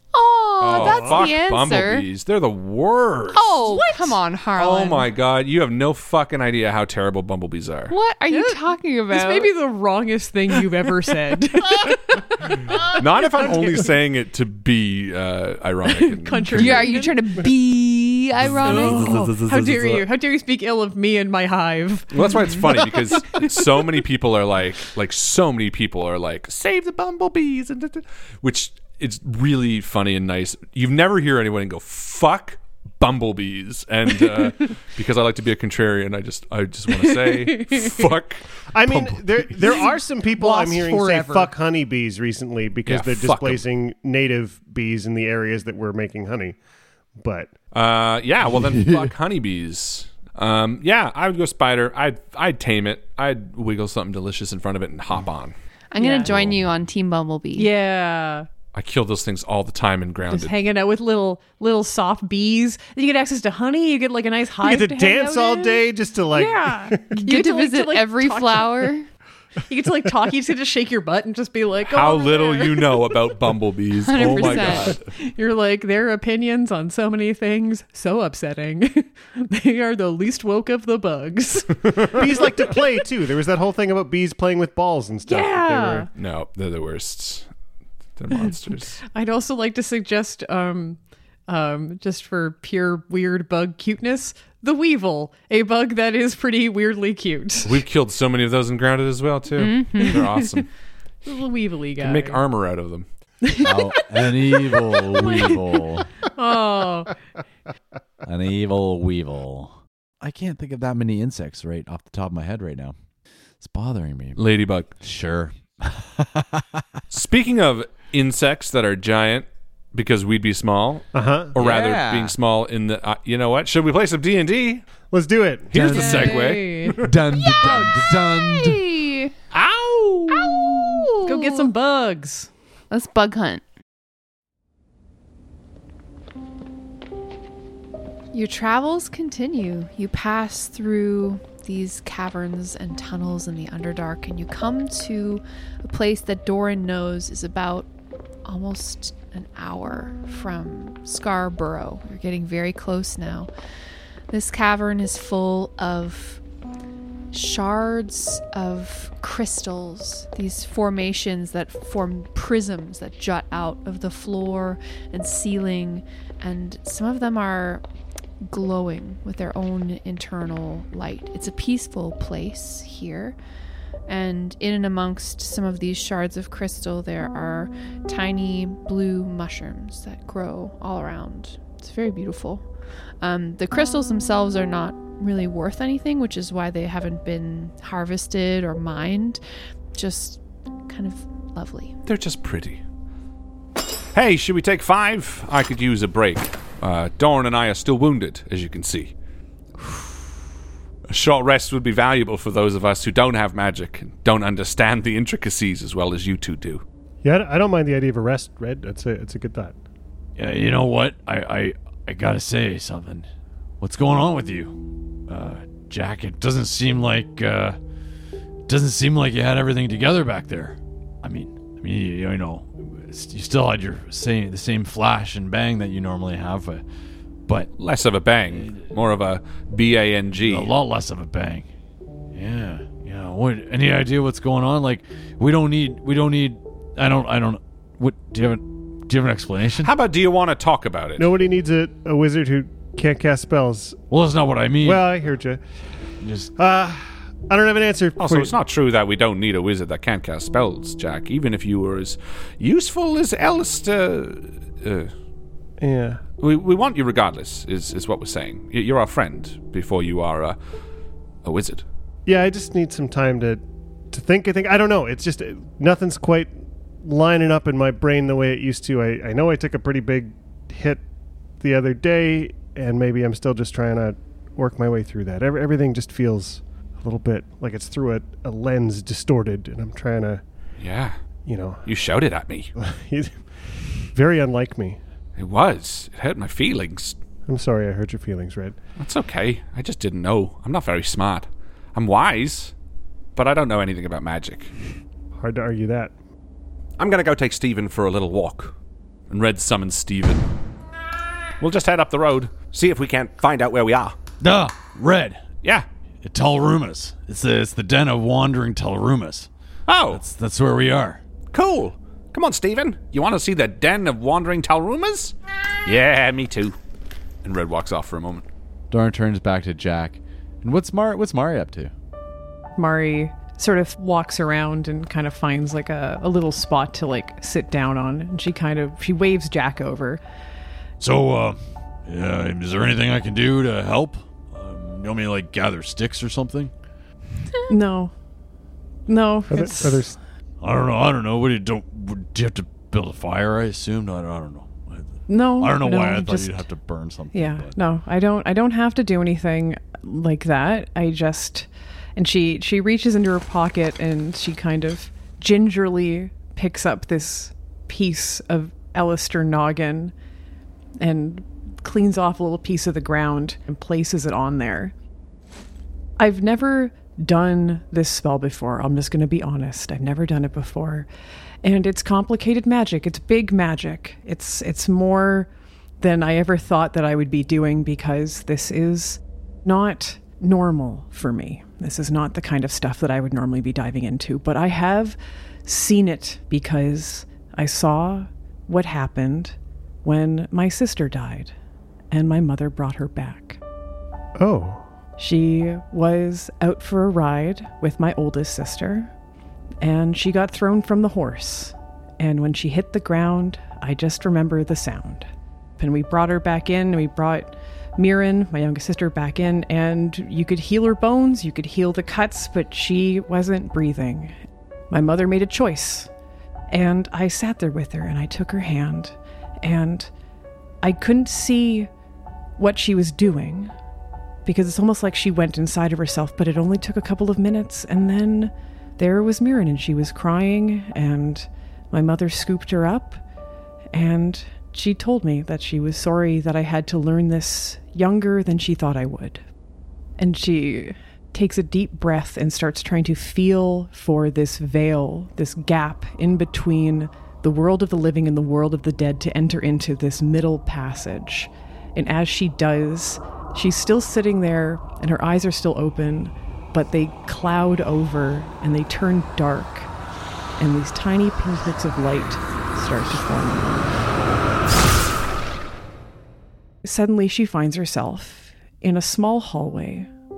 Oh, that's fuck the answer. bumblebees. They're the worst. Oh, come on, Oh my god, you have no fucking idea how terrible bumblebees are. What are you talking about? This may be the wrongest thing you've ever said. Not if I'm only saying it to be uh, ironic. and Country. Yeah, are you trying to be ironic? Oh, how dare you? How dare you speak ill of me and my hive? Well, that's why it's funny because so many people are like, like so many people are like, save the bumblebees, and da- da- which it's really funny and nice. You've never hear anyone go fuck bumblebees, and uh, because I like to be a contrarian, I just I just want to say fuck. I mean, there there are some people I'm hearing forever. say "fuck honeybees" recently because Yeah, they're fuck 'em. displacing native bees in the areas that we're making honey. But Uh, yeah, well then fuck honeybees. Um, yeah, I would go spider. I'd I'd tame it. I'd wiggle something delicious in front of it and hop on. I'm gonna Yeah. join you on Team Bumblebee. Yeah. I kill those things all the time and Just grounded. hanging out with little little soft bees. You get access to honey. You get like a nice high. you get to hang dance all in. day just to like. Yeah, you You get to like, visit like, every flower. You get to like talk. You just get to shake your butt and just be like, How "Oh, little there." you know about bumblebees. Oh my god. You're like their opinions on so many things so upsetting. they are the least woke of the bugs. bees like to play too. There was that whole thing about bees playing with balls and stuff. that they Yeah. were- No, they're the worst. They're monsters. I'd also like to suggest, um, um, just for pure weird bug cuteness, the weevil, a bug that is pretty weirdly cute. We've killed so many of those and grounded as well too. They're awesome. The little weevily guy. Can make armor out of them. Oh, an evil weevil. oh, An evil weevil. I can't think of that many insects right off the top of my head right now. It's bothering me. Ladybug. Sure. Speaking of insects that are giant because we'd be small, Uh-huh. or Yeah. rather being small in the. Uh, you know what? Should we play some D and D? Let's do it. Here's the Dun- segue. Hey. Dun, dun, dun, dun. Hey. Ow! Go get some bugs. Let's bug hunt. Your travels continue. You pass through these caverns and tunnels in the Underdark, and you come to a place that Doran knows is about almost an hour from Scarborough. You're getting very close now. This cavern is full of shards of crystals, these formations that form prisms that jut out of the floor and ceiling, and some of them are glowing with their own internal light. It's a peaceful place here. And in and amongst some of these shards of crystal, there are tiny blue mushrooms that grow all around. It's very beautiful. Um, the crystals themselves are not really worth anything, which is why they haven't been harvested or mined. Just kind of lovely. They're just pretty. Hey, should we take five? I could use a break. Uh, and I are still wounded, as you can see. A short rest would be valuable for those of us who don't have magic and don't understand the intricacies as well as you two do. Yeah, I don't mind the idea of a rest, Red. That's a it's a good thought. Yeah, you know what? I I I gotta say something. What's going on with you, uh, Jack? It doesn't seem like uh, doesn't seem like you had everything together back there. I mean, I mean, you, you know, you still had your same the same flash and bang that you normally have, but but Less of a bang, more of a B A N G. a lot less of a bang. Yeah, yeah. What? Any idea what's going on? Like, we don't need. We don't need. I don't. I don't. What? Do you have? A, do you have an explanation? How about do you want to talk about it? Nobody needs a, a wizard who can't cast spells. Well, that's not what I mean. Well, I heard you. just Uh, I don't have an answer. Also, for it's not true that we don't need a wizard that can't cast spells, Jack. Even if you were as useful as Alistair. Uh, Yeah. We, we want you regardless, is, is what we're saying. You're our friend before you are a, a wizard. Yeah, I just need some time to to think. I think I don't know. It's just nothing's quite lining up in my brain the way it used to. I, I know I took a pretty big hit the other day, and maybe I'm still just trying to work my way through that. Every, everything just feels a little bit like it's through a, a lens distorted, and I'm trying to, Yeah. you know, You shouted at me. very unlike me. It was. It hurt my feelings. I'm sorry I hurt your feelings, Red. That's okay. I just didn't know. I'm not very smart. I'm wise, but I don't know anything about magic. Hard to argue that. I'm gonna go take Steven for a little walk. And Red summons Steven. We'll just head up the road, see if we can't find out where we are. Duh, Red. Yeah. Telrumas. It's the, it's the den of wandering Telrumas. Oh, That's, that's where we are. cool. Come on, Steven. You want to see the den of wandering Talrumas? Yeah, me too. And Red walks off for a moment. Doran turns back to Jack. And what's Mar what's Mari up to? Mari sort of walks around and kind of finds like a, a little spot to like sit down on. And she kind of she waves Jack over. So, uh, yeah, is there anything I can do to help? Um, you want me to, like, gather sticks or something? No. No. Are there, it's- are there s- I don't know. I don't know. What do you don't? Do you have to build a fire? I assumed. I don't, I don't know. no. I don't know no, why I thought just- you'd have to burn something. Yeah, but- no, I don't. I don't have to do anything like that. I just, and she she reaches into her pocket and she kind of gingerly picks up this piece of Alistair noggin and cleans off a little piece of the ground and places it on there. I've never done this spell before. I'm just going to be honest. I've never done it before. And it's complicated magic. It's big magic. It's it's more than I ever thought that I would be doing because this is not normal for me. This is not the kind of stuff that I would normally be diving into, but I have seen it because I saw what happened when my sister died and my mother brought her back. Oh. She was out for a ride with my oldest sister, and she got thrown from the horse. And when she hit the ground, I just remember the sound. And we brought her back in, and we brought Mirren, my youngest sister, back in, and you could heal her bones, you could heal the cuts, but she wasn't breathing. My mother made a choice, and I sat there with her, and I took her hand, and I couldn't see what she was doing because it's almost like she went inside of herself, but it only took a couple of minutes. And then there was Mirren, and she was crying, and my mother scooped her up, and she told me that she was sorry that I had to learn this younger than she thought I would. And she takes a deep breath and starts trying to feel for this veil, this gap in between the world of the living and the world of the dead to enter into this middle passage. And as she does, she's still sitting there and her eyes are still open, but they cloud over and they turn dark, and these tiny pinpricks of light start to form. Suddenly, she finds herself in a small hallway